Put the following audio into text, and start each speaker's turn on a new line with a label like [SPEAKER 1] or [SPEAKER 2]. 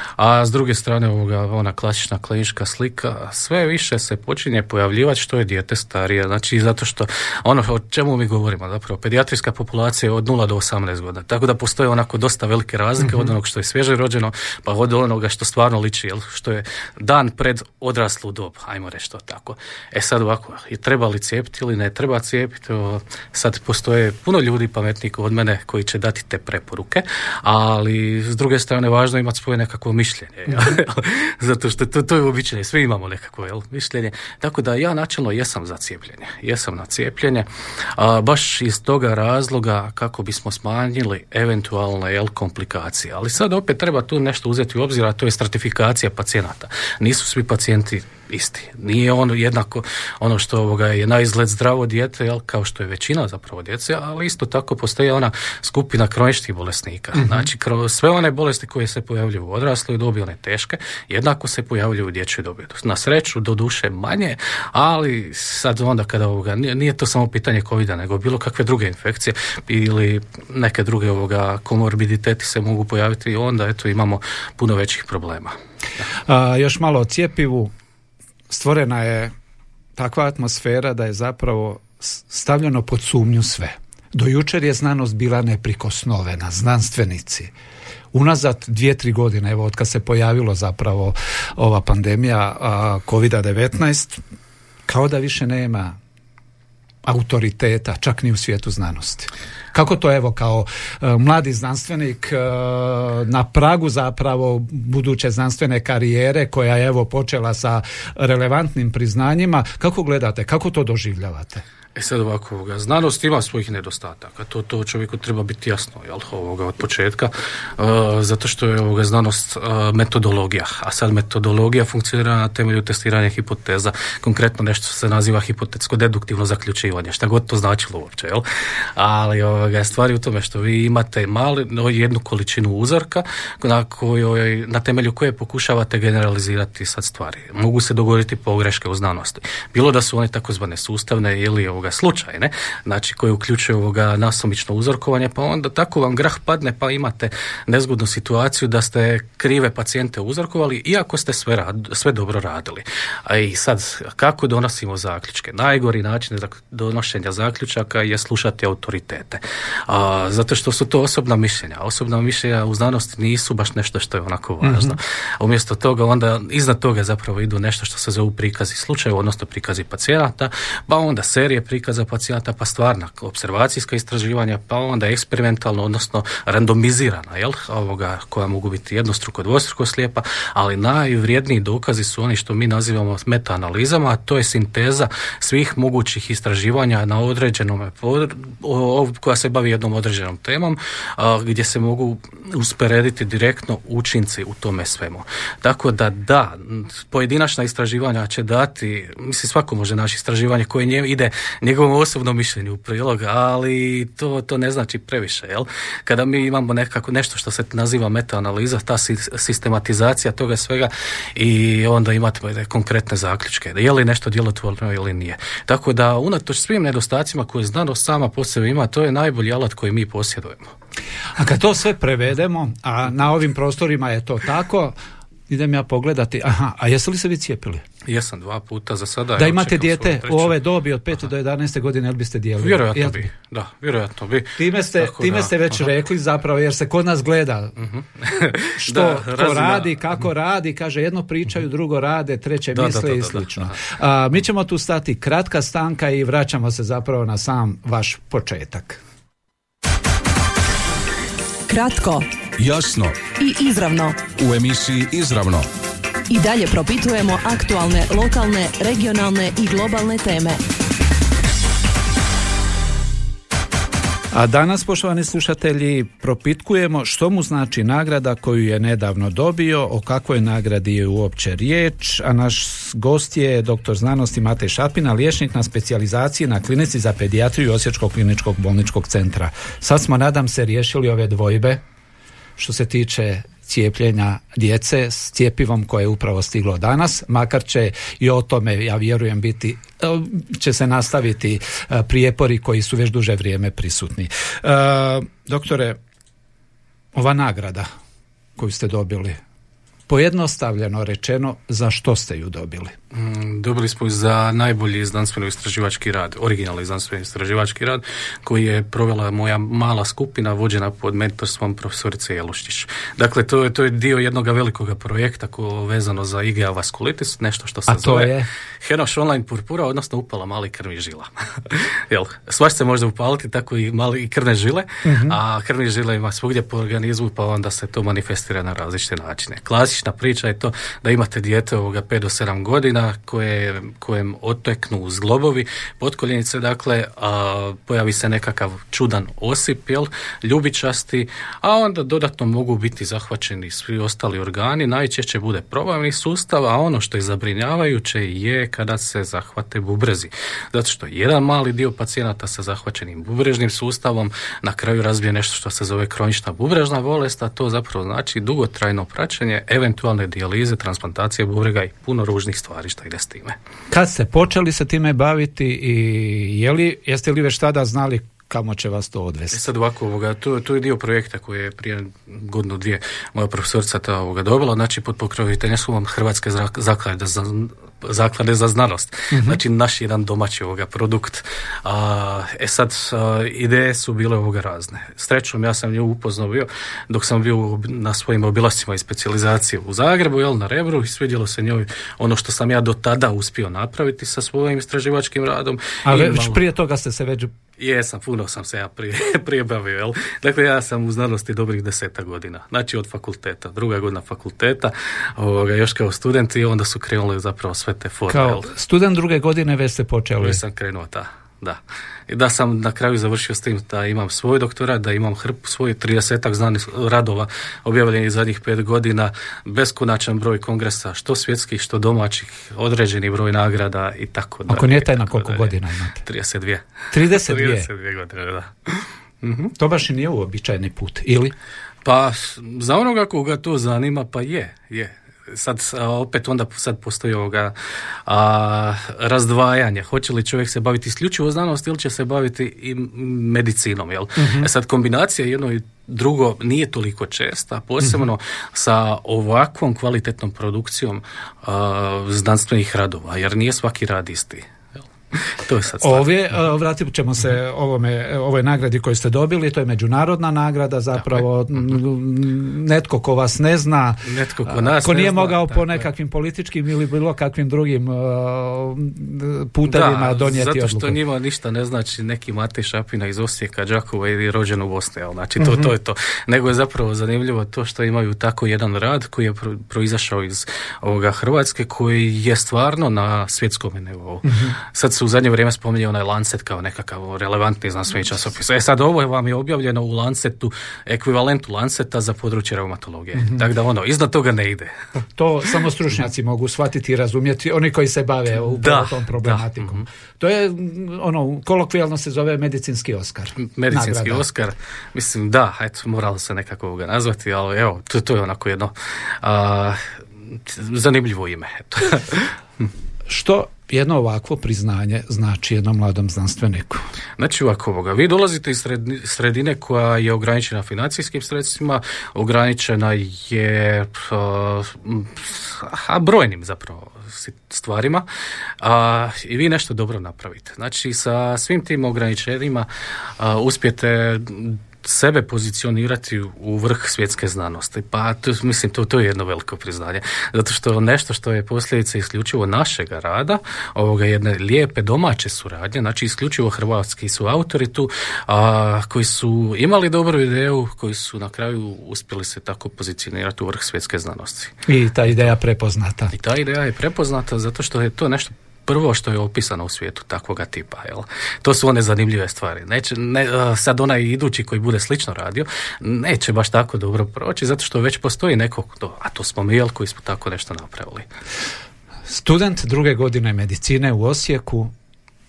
[SPEAKER 1] a s druge strane ovoga, ona klasična klinička slika, sve više se počinje pojavljivati što je dijete starije, znači zato što ono o čemu mi govorimo, zapravo pedijatrijska populacija je od 0 do 18 godina, tako da postoje onako dosta velike razlike od mhm. onog što je svježe rođeno, pa od onoga što stvarno liči, jel, što je dan pred odraslu dob, ajmo reći to tako. E sad ovako, je treba li cijepiti ili ne treba cijepiti, sad postoje puno ljudi pametniji od mene koji će dati te preporuke, ali s druge strane važno imati svoje nekakvo mišljenje, mhm. zato što to, to je uobičajeno, svi imamo nekakvo jel, mišljenje, tako da ja načelno jesam za cijepljenje, jesam na cijepljenje, a, baš iz toga razloga kako bismo smanjili eventualne jel, komplikacije, ali sad opet treba tu nešto uzeti u obzir, a to je stratifikacija pacijenata. Nisu svi pacijenti isti. Nije ono jednako ono što ovoga je na izgled zdravo dijete, jel, kao što je većina zapravo djece, ali isto tako postoji ona skupina kroničnih bolesnika. mm Znači, kroz sve one bolesti koje se pojavljuju u odrasloj dobi, one teške, jednako se pojavljuju u dječjoj dobi. Na sreću, do duše manje, ali sad onda kada ovoga, nije, to samo pitanje covid nego bilo kakve druge infekcije ili neke druge ovoga komorbiditeti se mogu pojaviti i onda eto imamo puno većih problema.
[SPEAKER 2] A, još malo o cijepivu stvorena je takva atmosfera da je zapravo stavljeno pod sumnju sve. Do jučer je znanost bila neprikosnovena, znanstvenici. Unazad dvije, tri godine, evo od kad se pojavilo zapravo ova pandemija COVID-19, kao da više nema autoriteta, čak ni u svijetu znanosti. Kako to evo kao e, mladi znanstvenik e, na pragu zapravo buduće znanstvene karijere koja je evo počela sa relevantnim priznanjima, kako gledate, kako to doživljavate?
[SPEAKER 1] E sad ovako, ovoga, znanost ima svojih nedostataka, to, to čovjeku treba biti jasno jel, ovoga, od početka, uh, zato što je ovoga, znanost uh, metodologija, a sad metodologija funkcionira na temelju testiranja hipoteza, konkretno nešto se naziva hipotetsko deduktivno zaključivanje, šta god to značilo uopće, jel? ali ovoga, stvari u tome što vi imate mali, no, jednu količinu uzorka na, kojoj, na temelju koje pokušavate generalizirati sad stvari. Mogu se dogoditi pogreške u znanosti, bilo da su one takozvane sustavne ili ovoga, slučajne, znači koje uključuju ovoga nasumično uzorkovanje, pa onda tako vam grah padne pa imate nezgodnu situaciju da ste krive pacijente uzorkovali iako ste sve, rad, sve dobro radili. A i sad, kako donosimo zaključke? Najgori način donošenja zaključaka je slušati autoritete. A, zato što su to osobna mišljenja. Osobna mišljenja u znanosti nisu baš nešto što je onako važno. mm Umjesto toga onda iznad toga zapravo idu nešto što se zove prikazi slučaja, odnosno prikazi pacijenata, pa onda serije prikaza pacijenta, pa stvarna observacijska istraživanja, pa onda eksperimentalno, odnosno randomizirana, jel, ovoga, koja mogu biti jednostruko, dvostruko slijepa, ali najvrijedniji dokazi su oni što mi nazivamo meta-analizama, a to je sinteza svih mogućih istraživanja na određenom, koja se bavi jednom određenom temom, gdje se mogu usporediti direktno učinci u tome svemu. Tako da da, pojedinačna istraživanja će dati, mislim svako može naći istraživanje koje nje ide njegovom osobnom mišljenju u prilog, ali to, to ne znači previše. Jel? Kada mi imamo nekako nešto što se naziva meta-analiza, ta sistematizacija toga svega i onda imate konkretne zaključke. Je li nešto djelotvorno ili nije. Tako da unatoč svim nedostacima koje znanost sama po sebi ima, to je najbolji alat koji mi posjedujemo.
[SPEAKER 2] A kad to sve prevedemo, a na ovim prostorima je to tako, idem ja pogledati, aha, a jesu li se vi cijepili?
[SPEAKER 1] Jesam dva puta za sada.
[SPEAKER 2] Da imate dijete u ove dobi od 5 do 11 godine, jel biste dijelili?
[SPEAKER 1] Vjerojatno
[SPEAKER 2] Jel-
[SPEAKER 1] bi, da, vjerojatno bi.
[SPEAKER 2] Time ste,
[SPEAKER 1] Tako
[SPEAKER 2] time
[SPEAKER 1] da,
[SPEAKER 2] ste već
[SPEAKER 1] aha.
[SPEAKER 2] rekli zapravo, jer se kod nas gleda što
[SPEAKER 1] Da,
[SPEAKER 2] ko
[SPEAKER 1] razina-
[SPEAKER 2] radi, kako radi, kaže jedno pričaju, drugo rade, treće
[SPEAKER 1] Da,
[SPEAKER 2] misle
[SPEAKER 1] da,
[SPEAKER 2] i
[SPEAKER 1] da, da.
[SPEAKER 2] slično. A, mi ćemo tu stati kratka stanka i vraćamo se zapravo na sam vaš početak.
[SPEAKER 3] Kratko
[SPEAKER 4] Jasno,
[SPEAKER 3] i izravno.
[SPEAKER 4] u emisiji Izravno.
[SPEAKER 3] I dalje propitujemo aktualne, lokalne, regionalne i globalne teme.
[SPEAKER 2] A danas, poštovani slušatelji, propitkujemo što mu znači nagrada koju je nedavno dobio, o kakvoj nagradi je uopće riječ, a naš gost je doktor znanosti Matej Šapina, liječnik na specijalizaciji na klinici za pedijatriju Osječkog kliničkog bolničkog centra. Sad smo, nadam se, riješili ove dvojbe što se tiče cijepljenja djece s cijepivom koje je upravo stiglo danas, makar će i o tome, ja vjerujem, biti e, će se nastaviti e, prijepori koji su već duže vrijeme prisutni. E, doktore, ova nagrada koju ste dobili, pojednostavljeno rečeno, za što ste ju dobili?
[SPEAKER 1] Mm, Dobili smo za najbolji znanstveno istraživački rad, originalni znanstveno istraživački rad koji je provela moja mala skupina vođena pod mentorstvom profesorice Jeluštić. Dakle, to je, to je dio jednog velikog projekta ko, vezano za IgA vaskulitis, nešto što se
[SPEAKER 2] A to
[SPEAKER 1] zove
[SPEAKER 2] je?
[SPEAKER 1] Henoš online purpura, odnosno upala mali krvnih žila. Jel, svaš se može upaliti, tako i mali i krvne žile,
[SPEAKER 2] Mhm.
[SPEAKER 1] a krvnih žila ima svugdje po organizmu, pa onda se to manifestira na različite načine. Klasična priča je to da imate dijete ovoga 5 do 7 godina koje, kojem oteknu zglobovi potkoljenice, dakle, a, pojavi se nekakav čudan osip, jel, ljubičasti, a onda dodatno mogu biti zahvaćeni svi ostali organi, najčešće bude probavni sustav, a ono što je zabrinjavajuće je kada se zahvate bubrezi. Zato što jedan mali dio pacijenata sa zahvaćenim bubrežnim sustavom na kraju razbije nešto što se zove kronična bubrežna bolest, a to zapravo znači dugotrajno praćenje, eventualne dijalize, transplantacije bubrega i puno ružnih stvari što ide s time.
[SPEAKER 2] Kad ste počeli se time baviti i je li, jeste li već tada znali kamo će vas to
[SPEAKER 1] E
[SPEAKER 2] odvesti?
[SPEAKER 1] sad ovako, ovoga, to, to je dio projekta koji je prije godinu dvije moja profesorica ta ovoga dobila, znači pod pokroviteljstvom Hrvatske zaklade za, zaklade za znanost. Znači naš jedan domaći ovoga produkt. A, e sad, a, ideje su bile ovoga razne. Srećom, ja sam nju upoznao bio dok sam bio na svojim obilascima i specijalizacije u Zagrebu, jel, na Rebru i svidjelo se njoj ono što sam ja do tada uspio napraviti sa svojim istraživačkim radom.
[SPEAKER 2] A već
[SPEAKER 1] malo-
[SPEAKER 2] prije toga ste se već
[SPEAKER 1] Jesam, puno sam se ja prije, prije bavio, jel? Dakle, ja sam u znanosti dobrih deseta godina. Znači od fakulteta, druga godina fakulteta, ovoga, još kao student i onda su krenule zapravo sve te forme, jel?
[SPEAKER 2] kao student druge godine već ste počeli.
[SPEAKER 1] Već sam krenuo, da. Da. Da sam na kraju završio s tim da imam svoj doktorat, da imam hrpu svoj 30 znanih radova objavljenih zadnjih pet godina, beskonačan broj kongresa, što svjetskih, što domaćih, određeni broj nagrada i tako dalje.
[SPEAKER 2] Ako nije tajna
[SPEAKER 1] Tako
[SPEAKER 2] koliko
[SPEAKER 1] dalje.
[SPEAKER 2] godina imate?
[SPEAKER 1] 32.
[SPEAKER 2] 32.
[SPEAKER 1] 32 godine, da.
[SPEAKER 2] To baš i nije uobičajeni put, ili?
[SPEAKER 1] Pa za onoga koga to zanima, pa je, je. Sad opet onda sad postoji ovoga a, razdvajanje. Hoće li čovjek se baviti isključivo znanosti ili će se baviti i medicinom, jel? E sad kombinacija jedno i drugo nije toliko česta, posebno sa ovakvom kvalitetnom produkcijom a, znanstvenih radova, jer nije svaki rad isti. To je sad stvar.
[SPEAKER 2] Ovdje, vratit ćemo se ovome, ovoj nagradi koju ste dobili, to je međunarodna nagrada, zapravo m, netko ko vas ne zna,
[SPEAKER 1] Netko ko nas
[SPEAKER 2] ko
[SPEAKER 1] ne
[SPEAKER 2] nije
[SPEAKER 1] zna,
[SPEAKER 2] mogao po nekakvim političkim ili bilo kakvim drugim putevima donijeti
[SPEAKER 1] zato što
[SPEAKER 2] odluku.
[SPEAKER 1] njima ništa ne znači neki Matej Šapina iz Osijeka, Đakova ili rođen u Bosni, znači to,
[SPEAKER 2] Mhm.
[SPEAKER 1] to je to. Nego je zapravo zanimljivo to što imaju tako jedan rad koji je pro- proizašao iz ovoga Hrvatske koji je stvarno na svjetskom nivou.
[SPEAKER 2] Mhm.
[SPEAKER 1] Sad se u zadnje vrijeme spominje onaj Lancet kao nekakav relevantni znanstveni časopis. E sad ovo je vam je objavljeno u Lancetu, ekvivalentu Lanceta za područje reumatologije.
[SPEAKER 2] Mhm.
[SPEAKER 1] Tako da ono, iznad toga ne ide.
[SPEAKER 2] To samo stručnjaci mogu shvatiti i razumjeti, oni koji se bave upravo tom problematikom. To je, ono, kolokvijalno se zove medicinski Oskar.
[SPEAKER 1] medicinski
[SPEAKER 2] Nagrada.
[SPEAKER 1] Oskar, mislim da, eto, moralo se nekako ga nazvati, ali evo, to, to je onako jedno a, zanimljivo ime. Eto.
[SPEAKER 2] Što jedno ovakvo priznanje znači jednom mladom znanstveniku?
[SPEAKER 1] Znači ovako ovoga, vi dolazite iz sredine koja je ograničena financijskim sredstvima, ograničena je a, brojnim zapravo stvarima a, i vi nešto dobro napravite. Znači sa svim tim ograničenjima uspijete sebe pozicionirati u vrh svjetske znanosti. Pa to, mislim, to, to je jedno veliko priznanje. Zato što nešto što je posljedica isključivo našega rada, ovoga jedne lijepe domaće suradnje, znači isključivo hrvatski su autori tu, a, koji su imali dobru ideju, koji su na kraju uspjeli se tako pozicionirati u vrh svjetske znanosti.
[SPEAKER 2] I ta ideja prepoznata.
[SPEAKER 1] I ta ideja je prepoznata zato što je to nešto prvo što je opisano u svijetu takvoga tipa. Jel? To su one zanimljive stvari. Neće, ne, sad onaj idući koji bude slično radio, neće baš tako dobro proći, zato što već postoji neko, a to smo mi, jel, koji smo tako nešto napravili.
[SPEAKER 2] Student druge godine medicine u Osijeku